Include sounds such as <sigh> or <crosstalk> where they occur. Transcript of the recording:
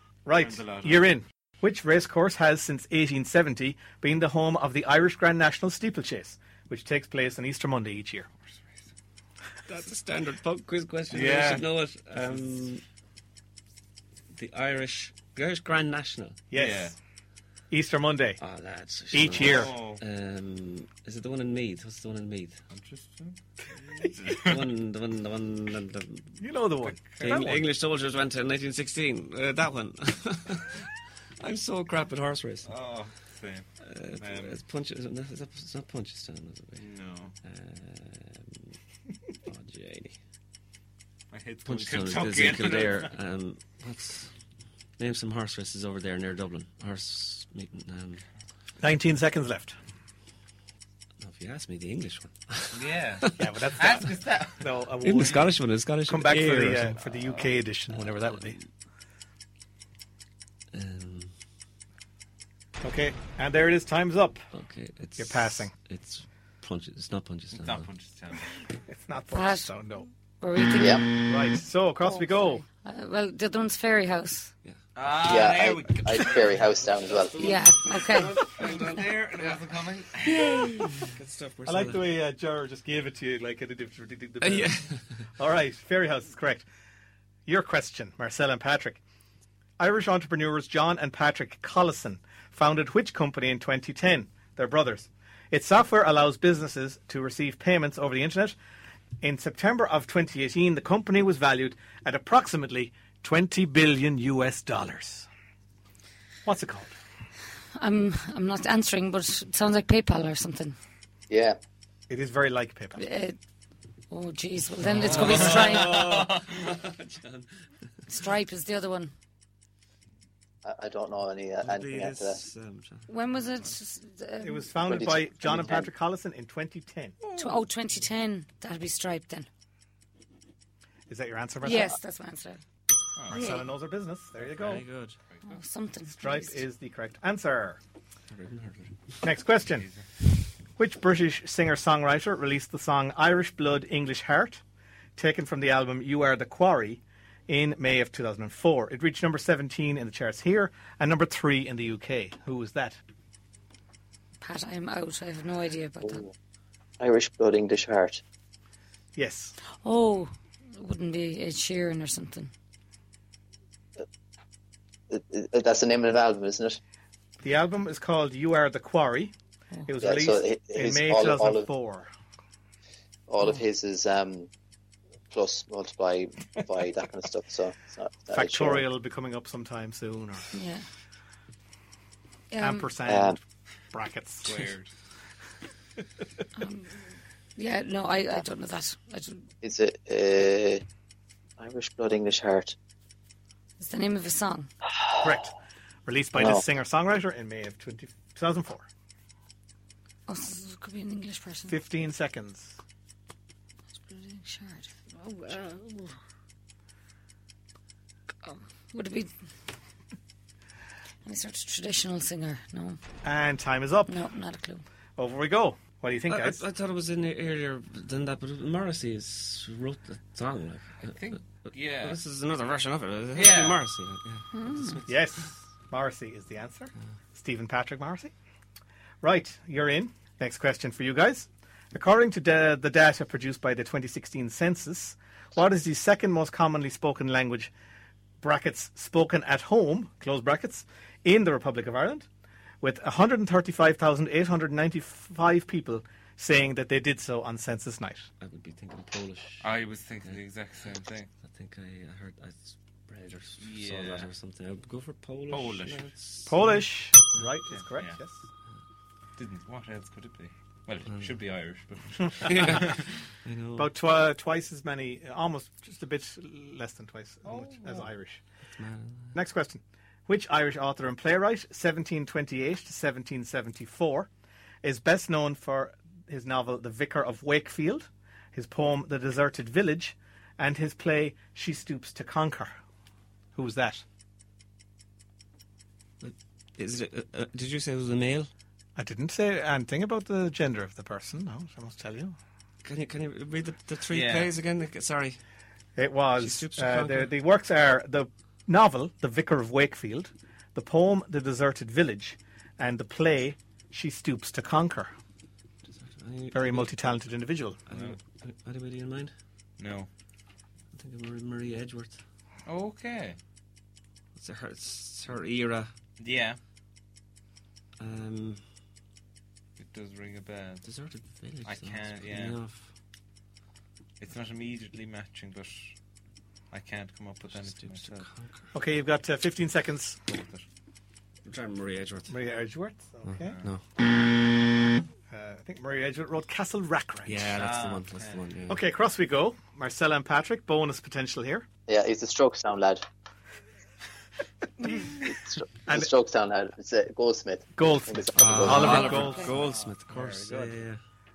Right, Learned a lot, you're in. Which racecourse has, since 1870, been the home of the Irish Grand National Steeplechase, which takes place on Easter Monday each year? That's a standard pub quiz question. Yeah. You should know it. Um, the Irish, the Irish Grand National. Yes. Easter Monday. Oh, lads. I should Each know year. Oh, that. Um, is it the one in Meath? What's the one <laughs> in Meath? interesting. The one, the one, the one, the, the You know the one. Eng- English soldiers went to in 1916. Uh, that one. <laughs> I'm so crap at horse racing. Oh, same. Uh, it's, Um, it's punch. It's not, it's not Punchestown, is it? No, Um, <laughs> oh, Janie. my head's going Punchestown is- <laughs> is Kentucky. in Kildare. Um, what's name some horse races over there near Dublin? Horse meeting. Um, 19 seconds left. no, if you ask me, the English one. <laughs> Yeah. Yeah, but <laughs> that's Ask us that. no, I Even the won't. Scottish one. The Scottish. Come back for Air or the, uh, something. for the UK edition, whenever that would be. Um, Okay, and there it is. Time's up. okay, it's You're passing. It's punch. It's not Punchestown. It's not no. Punchestown. It's not What? sound, no. Were we thinking? Yeah, Right, so across we go. Uh, well, the other one's Fairy House. Ah, yeah. there we I, I <laughs> ferry house down as well. Yeah, okay. <laughs> go. There, and it wasn't <laughs> coming. Good stuff. I like the way uh, Jar just gave it to you, like at a different. <laughs> yeah. <laughs> All right, Fairy House is correct. Your question, Marcel and Patrick. Irish entrepreneurs John and Patrick Collison founded which company in 2010? They're brothers. Its software allows businesses to receive payments over the internet. In September of 2018, the company was valued at approximately 20 billion US dollars. What's it called? I'm I'm not answering, but it sounds like PayPal or something. Yeah, It is very like PayPal. Uh, oh, jeez. Well, then it's going to be Stripe. Stripe is the other one. I, I don't know any uh, anything after that. This, um, When was it? Um, It was founded by John and Patrick Collison in 2010. tw- oh, 2010. That'd be Stripe then. Is that your answer, Marcel? Yes, that's my answer. Marcella knows her business. There you go. very good. Oh, something. Stripe is the correct answer. Never even heard of it. Next question. Which British singer songwriter released the song Irish Blood, English Heart, taken from the album You Are the Quarry in May of 2004? It reached number 17 in the charts here and number 3 in the UK. Who was that? Pat, I'm out. I have no idea about that. Oh. Irish blood, English heart. Yes. Oh, it wouldn't be Ed Sheeran or something. Uh, uh, That's the name of the album, isn't it? The album is called You Are the Quarry. It was Yeah, released so it- in it's May all- all of- 2004. All Mm. of his is um, plus, multiply, by that kind of stuff. So it's not, not Ed Sheeran. Factorial will be coming up sometime soon or Yeah. Um, ampersand Um, brackets squared. Weird. yeah, no, I, I don't know that. I don't, Is it uh, Irish blood, English heart? it's the name of a song. Correct. Released by No. this singer songwriter in May of 20, 2004. Oh, so it could be an English person. 15 seconds. Bloody shard. Oh, well. Um, would it be any sort of traditional singer? No, And time is up. no, not a clue. Over we go. What do you think, I, I, guys? I thought it was in there earlier than that, but Morrissey is, wrote the song. Like, uh, I think, yeah. This is another version of it. It has to Yeah. be Morrissey. Like, yeah. yes. Morrissey is the answer. Stephen Patrick Morrissey. Right, you're in. Next question for you guys. According to da- the data produced by the 2016 census, what is the second most commonly spoken language, brackets, spoken at home, close brackets, in the Republic of Ireland? With 135,895 people saying that they did so on census night. I would be thinking Polish. I was thinking the exact same thing. I think I uh, heard I s- read or s- Yeah. saw that or something. I'd go for Polish. Polish. lads. Polish, right, is correct, Hmm. Yeah. yes. Didn't. What else could it be? Well, it should be Irish, <laughs> but I know. About twi- twice as many, almost just a bit less than twice as much as Irish. Next question. Which Irish author and playwright, 1728 to 1774, is best known for his novel The Vicar of Wakefield, his poem The Deserted Village, and his play She Stoops to Conquer? Who was that? Is it, uh, uh, did you say it was a male? I didn't say anything about the gender of the person, no, I must tell you. Can you can you read the, the three Yeah. plays again? Like, Sorry. It She was. Stoops to Uh, Conquer. the, the works are the novel, The Vicar of Wakefield, the poem, The Deserted Village, and the play, She Stoops to Conquer. Any, Very multi talented individual. any- anybody in mind? no. I think of Marie- Marie Edgeworth. Okay. It's her, it's her era. Yeah. Um, It does ring a bell. deserted village. I though, can't, it's yeah. enough. It's not immediately matching, but I can't come up with anything Stoops to myself. conquer. Okay, you've got uh, 15 seconds. Go with it. I'm trying Marie Edgeworth. Maria Edgeworth. Okay. No. Uh, I think Maria Edgeworth wrote Castle Rackrent. Yeah, that's the Ah, one. That's the one. Yeah. Okay, across we go. Marcella and Patrick, bonus potential here. Yeah, he's a strokes <laughs> down lad. he's a And- strokes down lad. It's a goldsmith. Goldsmith. Oliver Goldsmith. Goldsmith, of course. Yeah, yeah, yeah.